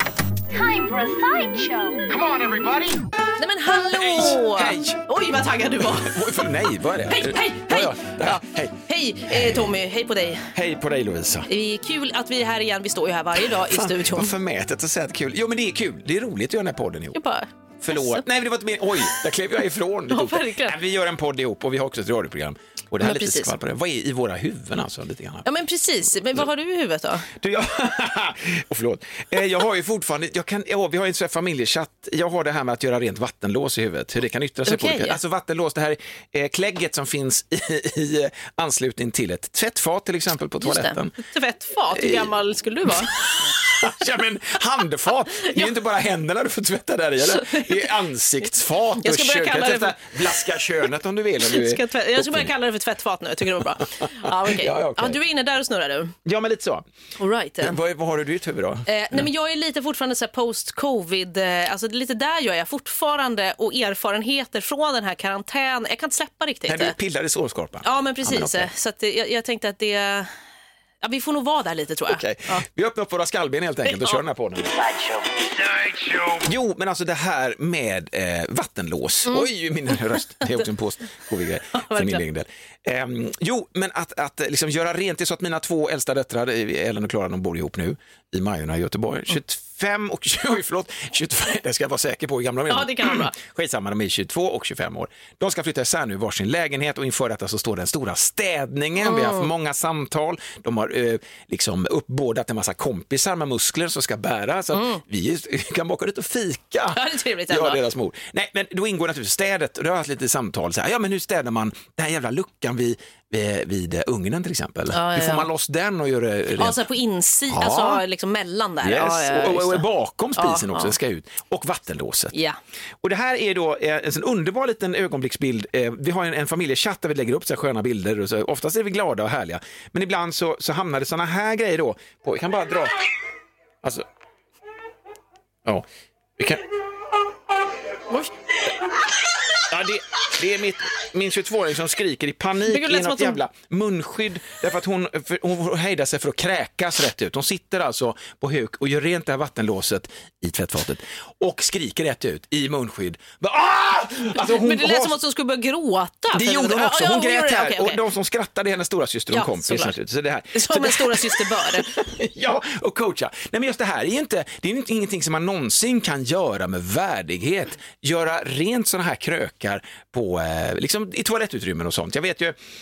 Time for a sideshow. Come on, everybody! Nej men hallå! Hej! Oj vad taggad du var. Oj, för nej, vad är det? Mm. Hej, hej, Ja, hej! ja, ja, hej! Hej eh, Tommy, hej på dig. Hej på dig Lovisa. Det är kul att vi är här igen. Vi står ju här varje dag i studion. Vad förmätet att säga att kul. Jo men det är kul. Det är roligt att göra den här podden ihop. Jag bara, Förlåt. Jaså? Nej men det var inte min... Oj, där klev jag ifrån. Ja, verkligen. Nej, vi gör en podd ihop och vi har också ett radioprogram. Och det här Men är lite precis. skvall på det. Vad är i våra huvuden alltså? Lite grann. Ja men precis, men vad har du i huvudet då? Du, jag... och förlåt. Eh, Jag har ju fortfarande, jag kan, ja, vi har ju en sån här familjechatt. Jag har det här med att göra rent vattenlås i huvudet, hur det kan yttra sig på Okej. olika. Alltså vattenlås, det här eh, klägget som finns i, i eh, anslutning till ett tvättfat till exempel på Just det. toaletten. Eh. Tvättfat, hur gammal skulle du vara? Ja men handfat, det är ju inte bara händerna du får tvätta där i eller? Det är ansiktsfat Jag och ska börja kön. Kan kalla det tvätta Blaska könet om du vill. Om du Jag är ska, tvätt, jag ska börja kalla det för tvättfat nu, jag tycker det var bra. Ja, okej. Ja, ja, okej. ja, du är inne där och snurrar du. Ja men lite så. All right. eh. Vad, vad har du i ditt huvud då? Eh, nej, men jag är lite fortfarande så här post-covid, eh, alltså det är lite där jag är fortfarande och erfarenheter från den här karantänen. Jag kan inte släppa riktigt. eh. När du pillar i sårskorpan? Ja, men precis. okej. eh, Så att, eh, jag, jag tänkte att det... Ja, vi får nog vara där lite tror jag. Okej. Ja. Vi öppnar upp våra skallben helt enkelt och Ja. kör den här podden. Jo, men alltså det här med eh, vattenlås. Oj, min röst. Det är också en post covid för min verkligen. egen del. Ehm, jo, men att, att eh, liksom göra rent. Det är så att mina två äldsta döttrar, eh, Ellen och Klara, de bor ihop nu i Majorna i Göteborg. 25 och 20, förlåt, 25, det ska jag vara säker på hur gamla de är. Ja, det kan vara bra. Skitsamma, de är 22 och 25 år. De ska flytta isär nu i varsin lägenhet och inför detta så står den stora städningen. Vi har haft många samtal. De har eh, liksom uppbådat en massa kompisar med muskler som ska bära. Så att vi kan baka dit och fika. Mm. Ja, det är trevligt Ja, ändå. deras mor. Nej, men då ingår naturligtvis städet. Och då har jag haft lite samtal. Så här, ja, men hur städar man den här jävla luckan vid, vid, vid eh, ugnen till exempel? ja, Hur får ja. man loss den och göra rent? Ja, så här på insidan, Ja. alltså liksom mellan där. Yes. Ja, ja, och, och, just och det. bakom spisen Ja, också, ja. den ska ut. Och vattenlåset. Ja. Och det här är då eh, en sån underbar liten ögonblicksbild. Eh, Vi har en, en familjechatt där vi lägger upp så här sköna bilder. Och så, oftast är vi glada och härliga. Men ibland så, så hamnar det såna här grejer då. På, jag kan bara dra... Alltså... Ja. Vi kan... Ja, det, det är mitt, min 22-åring som skriker i Det panik lät som i något att hon- jävla munskydd därför att hon, för, hon hejdar sig för att kräkas rätt ut. Hon sitter alltså på huk och gör rent det här vattenlåset i tvättfatet och skriker rätt ut i munskydd. Bara, "Ah!" Alltså, hon Men det lät har- som att hon skulle börja gråta. det för- gjorde hon Ja, också. ja, Hon gjorde grät det. här. Okej, okej. Och de som skrattade är hennes stora syster och Ja, kompis. såklart. naturligtvis. Så det här. så Som det en stora syster bör. ja, och coacha. Nej, men just det här är ju inte, det är ju inte- ingenting som man någonsin kan göra med värdighet. Göra rent sådana här krökar på, eh, liksom, i toalettutrymmen och sånt. Jag vet ju,